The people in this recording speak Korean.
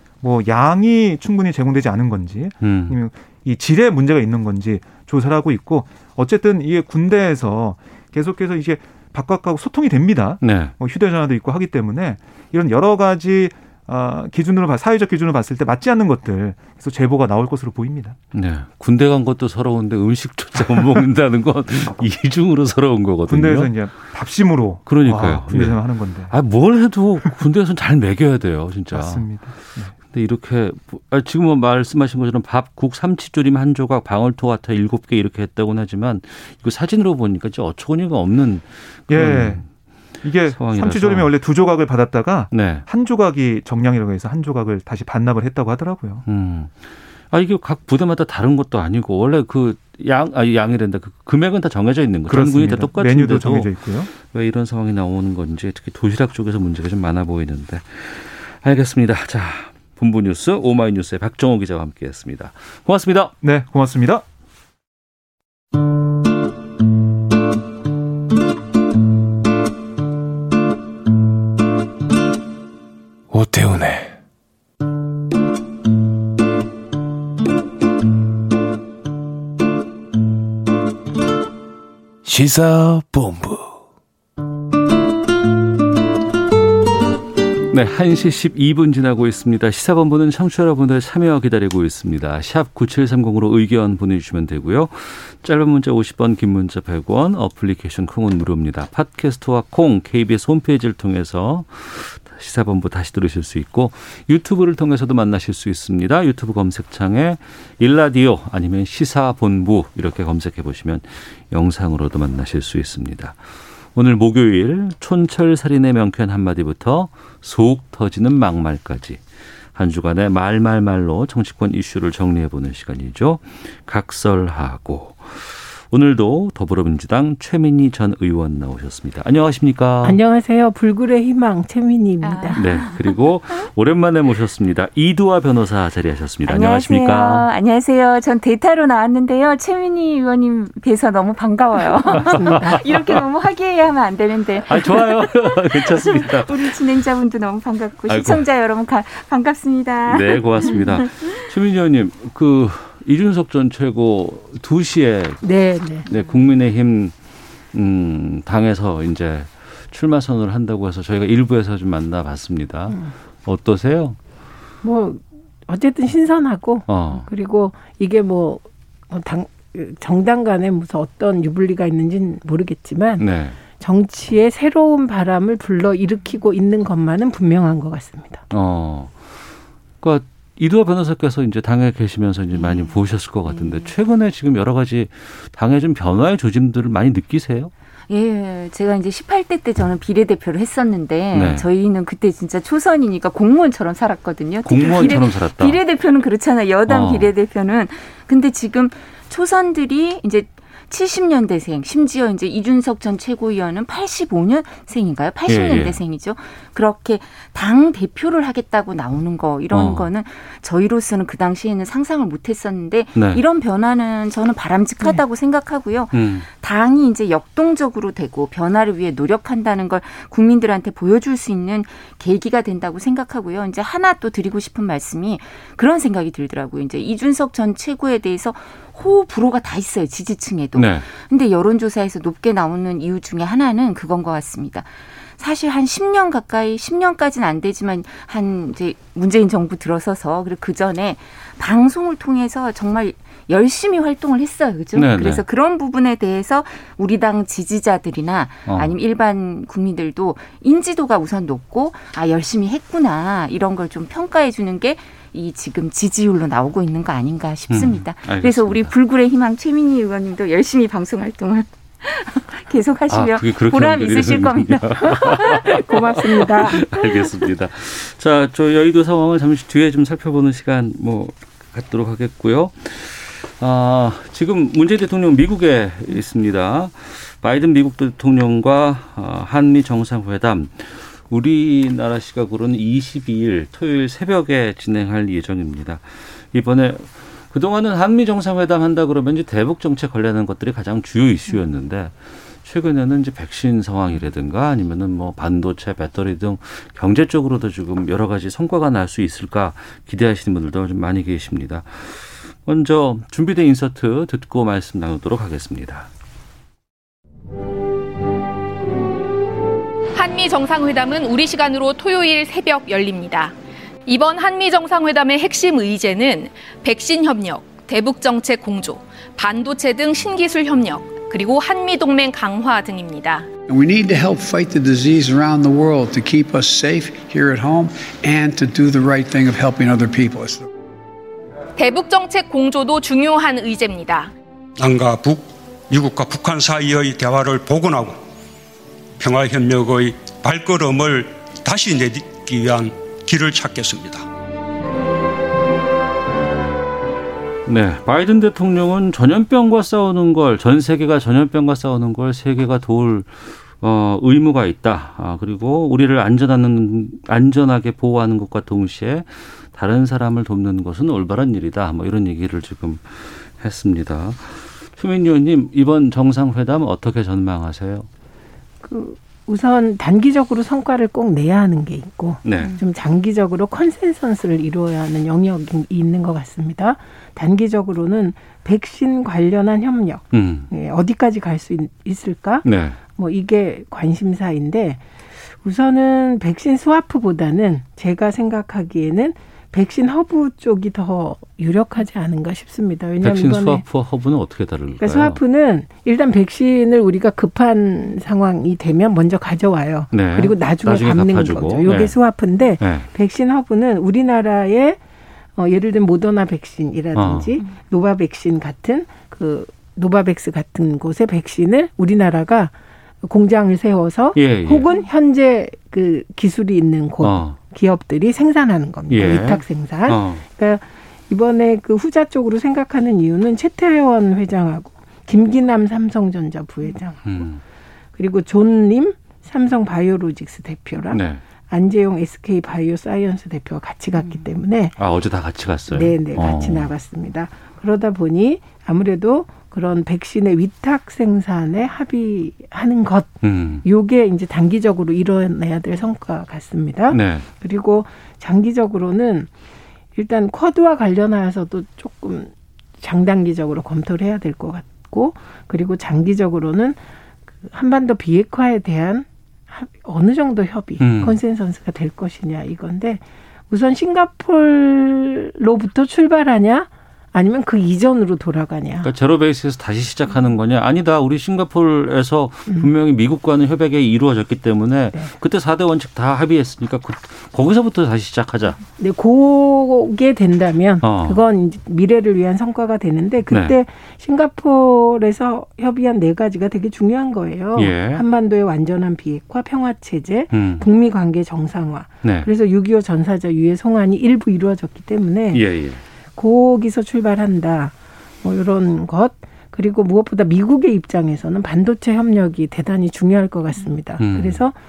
뭐 양이 충분히 제공되지 않은 건지 음. 아니면 이 질에 문제가 있는 건지 조사를 하고 있고 어쨌든 이게 군대에서 계속해서 이제 바깥하고 소통이 됩니다. 네. 뭐 휴대전화도 있고 하기 때문에 이런 여러 가지 아, 기준으로 봐- 사회적 기준으로 봤을 때 맞지 않는 것들 그래서 제보가 나올 것으로 보입니다. 네. 군대 간 것도 서러운데 음식조차 못 먹는다는 건 이중으로 서러운 거거든요. 군대에서 이제 밥심으로 그러니까요. 와, 군대에서 하는 건데 아, 뭘 해도 군대에서는 잘 먹여야 돼요, 진짜. 맞습니다. 근데 이렇게, 뭐- 아, 지금 말씀하신 것처럼 밥, 국, 삼치조림 한 조각, 방울토마토 일곱 개 이렇게 했다고는 하지만 이거 사진으로 보니까 진짜 어처구니가 없는. 예, 그런- 이게 상황이라서. 삼치조림이 원래 두 조각을 받았다가 네. 한 조각이 정량이라고 해서 한 조각을 다시 반납을 했다고 하더라고요. 음. 아, 이게 각 부대마다 다른 것도 아니고 원래 그 양, 아, 양이 된다. 그 금액은 다 정해져 있는 거죠. 전군이 다 그렇습니다. 똑같은데도. 메뉴도 정해져 있고요. 왜 이런 상황이 나오는 건지 특히 도시락 쪽에서 문제가 좀 많아 보이는데 알겠습니다. 자, 본부 뉴스 오마이뉴스의 박정호 기자와 함께했습니다. 고맙습니다. 네, 고맙습니다. 오태훈의 시사본부 네, 1시 12분 지나고 있습니다. 시사본부는 청취자 여러분들의 참여 기다리고 있습니다. 샵 9730으로 의견 보내주시면 되고요. 짧은 문자 50원, 긴 문자 100원, 어플리케이션 콩은 무료입니다. 팟캐스트와 콩, KBS 홈페이지를 통해서 시사본부 다시 들으실 수 있고 유튜브를 통해서도 만나실 수 있습니다. 유튜브 검색창에 일라디오 아니면 시사본부 이렇게 검색해 보시면 영상으로도 만나실 수 있습니다. 오늘 목요일 촌철살인의 명쾌한 한마디부터 속 터지는 막말까지 한 주간의 말말말로 정치권 이슈를 정리해보는 시간이죠. 각설하고 오늘도 더불어민주당 최민희 전 의원 나오셨습니다. 안녕하십니까? 안녕하세요. 불굴의 희망 최민희입니다. 네, 그리고 오랜만에 모셨습니다. 이두아 변호사 자리하셨습니다. 안녕하십니까? 안녕하세요. 전 데이터로 나왔는데요. 최민희 의원님 비해서 너무 반가워요. 이렇게 너무 화기애애하면 안 되는데. 아, 좋아요. 괜찮습니다. 우리 진행자분도 너무 반갑고 아이고. 시청자 여러분 가- 반갑습니다. 네, 고맙습니다. 최민희 의원님, 그 이준석 전 최고 2시에 네, 네. 네, 국민의힘 음, 당에서 이제 출마 선언을 한다고 해서 저희가 일부에서 좀 만나봤습니다. 음. 어떠세요? 뭐 어쨌든 신선하고 어. 그리고 이게 뭐 당 정당 간에 무슨 어떤 유불리가 있는지는 모르겠지만 네. 정치의 새로운 바람을 불러 일으키고 있는 것만은 분명한 것 같습니다. 어. 그러니까 이두아 변호사께서 이제 당에 계시면서 이제 음. 많이 보셨을 것 같은데 최근에 지금 여러 가지 당의 좀 변화의 조짐들을 많이 느끼세요? 예, 제가 이제 18대 때 저는 비례대표를 했었는데 네. 저희는 그때 진짜 초선이니까 공무원처럼 살았거든요. 특히 공무원처럼 살았다. 비례대표는 그렇잖아요. 여당 어. 비례대표는. 근데 지금 초선들이 이제 70년대생, 심지어 이제 이준석 전 최고위원은 85년생인가요? 80년대생이죠. 예, 그렇게 당 대표를 하겠다고 나오는 거 이런 어. 거는 저희로서는 그 당시에는 상상을 못 했었는데 네. 이런 변화는 저는 바람직하다고 생각하고요. 음. 당이 이제 역동적으로 되고 변화를 위해 노력한다는 걸 국민들한테 보여줄 수 있는 계기가 된다고 생각하고요. 이제 하나 또 드리고 싶은 말씀이 그런 생각이 들더라고요. 이제 이준석 전 최고에 대해서 호불호가 다 있어요. 지지층에도. 네. 근데 여론조사에서 높게 나오는 이유 중에 하나는 그건 것 같습니다. 사실 한 10년 가까이, 10년까지는 안 되지만 한 이제 문재인 정부 들어서서 그리고 그 전에 방송을 통해서 정말 열심히 활동을 했어요. 그죠? 네, 그래서 네. 그런 부분에 대해서 우리 당 지지자들이나 어. 아니면 일반 국민들도 인지도가 우선 높고 아 열심히 했구나 이런 걸 좀 평가해 주는 게 이 지금 지지율로 나오고 있는 거 아닌가 싶습니다. 음, 알겠습니다. 그래서 우리 불굴의 희망 최민희 의원님도 열심히 방송 활동을 계속 하시며 아, 그게 그렇게 보람 연결이 있으실 되는군요. 겁니다. 고맙습니다. 알겠습니다. 자, 저 여의도 상황을 잠시 뒤에 좀 살펴보는 시간 뭐 갖도록 하겠고요. 아, 지금 문재인 대통령 미국에 있습니다. 바이든 미국 대통령과 아, 한미 정상회담 우리나라 시각으로는 22일 토요일 새벽에 진행할 예정입니다. 이번에 그동안은 한미 정상회담 한다 그러면 이제 대북 정책 관련한 것들이 가장 주요 이슈였는데 최근에는 이제 백신 상황이라든가 아니면은 뭐 반도체, 배터리 등 경제 쪽으로도 지금 여러 가지 성과가 날 수 있을까 기대하시는 분들도 좀 많이 계십니다. 먼저 준비된 인서트 듣고 말씀 나누도록 하겠습니다. 한미 정상회담은 우리 시간으로 토요일 새벽 열립니다. 이번 한미 정상회담의 핵심 의제는 백신 협력, 대북 정책 공조, 반도체 등 신기술 협력, 그리고 한미 동맹 강화 등입니다. And we need to help fight the disease around the world to keep us safe here at home and to do the right thing of helping other people. It's the 대북 정책 공조도 중요한 의제입니다. 남과 북, 미국과 북한 사이의 대화를 복원하고 평화협력의 발걸음을 다시 내딛기 위한 길을 찾겠습니다. 네, 바이든 대통령은 전염병과 싸우는 걸 전 세계가 전염병과 싸우는 걸 세계가 도울 어, 의무가 있다. 아, 그리고 우리를 안전하는 안전하게 보호하는 것과 동시에 다른 사람을 돕는 것은 올바른 일이다. 뭐 이런 얘기를 지금 했습니다. 최민 의원님 이번 정상회담 어떻게 전망하세요? 그 우선 단기적으로 성과를 꼭 내야 하는 게 있고 네, 좀 장기적으로 컨센서스를 이루어야 하는 영역이 있는 것 같습니다. 단기적으로는 백신 관련한 협력 음, 예, 어디까지 갈 수 있을까? 네, 뭐 이게 관심사인데 우선은 백신 스와프보다는 제가 생각하기에는 백신 허브 쪽이 더 유력하지 않은가 싶습니다. 왜냐하면 백신 이번에 스와프와 허브는 어떻게 다를까요? 그러니까 스와프는 일단 백신을 우리가 급한 상황이 되면 먼저 가져와요. 네. 그리고 나중에, 나중에 갚는 갚아주고. 거죠. 요게 네. 스와프인데 네. 백신 허브는 우리나라의 어, 예를 들면 모더나 백신이라든지 어. 노바 백신 같은 그 노바백스 같은 곳의 백신을 우리나라가 공장을 세워서 예, 예. 혹은 현재 그 기술이 있는 곳 어. 기업들이 생산하는 겁니다. 예. 위탁 생산. 어. 그러니까 이번에 그 후자 쪽으로 생각하는 이유는 최태원 회장하고 김기남 삼성전자 부회장 음. 그리고 존님 삼성 바이오로직스 대표랑 네. 안재용 SK 바이오사이언스 대표가 같이 갔기 때문에 아 어제 다 같이 갔어요. 네, 네, 같이 어. 나갔습니다. 그러다 보니 아무래도 그런 백신의 위탁 생산에 합의하는 것, 음. 요게 이제 단기적으로 이뤄내야 될 성과 같습니다. 네. 그리고 장기적으로는 일단 쿼드와 관련하여서도 조금 장단기적으로 검토를 해야 될 것 같고, 그리고 장기적으로는 그 한반도 비핵화에 대한 합- 어느 정도 협의, 음. 컨센서스가 될 것이냐 이건데, 우선 싱가폴로부터 출발하냐, 아니면 그 이전으로 돌아가냐. 그러니까 제로 베이스에서 다시 시작하는 거냐? 아니다. 우리 싱가포르에서 음. 분명히 미국과는 협약이 이루어졌기 때문에 네. 그때 4대 원칙 다 합의했으니까 그, 거기서부터 다시 시작하자. 근데 그게 네, 된다면 어. 네. 그건 이제 미래를 위한 성과가 되는데 그때 싱가포르에서 협의한 네 가지가 되게 중요한 거예요. 예. 한반도의 완전한 비핵화, 평화 체제, 음. 북미 관계 정상화. 네. 그래서 6.25 전사자 유해 송환이 일부 이루어졌기 때문에 예, 예. 거기서 출발한다. 뭐 이런 것. 그리고 무엇보다 미국의 입장에서는 반도체 협력이 대단히 중요할 것 같습니다. 음. 그래서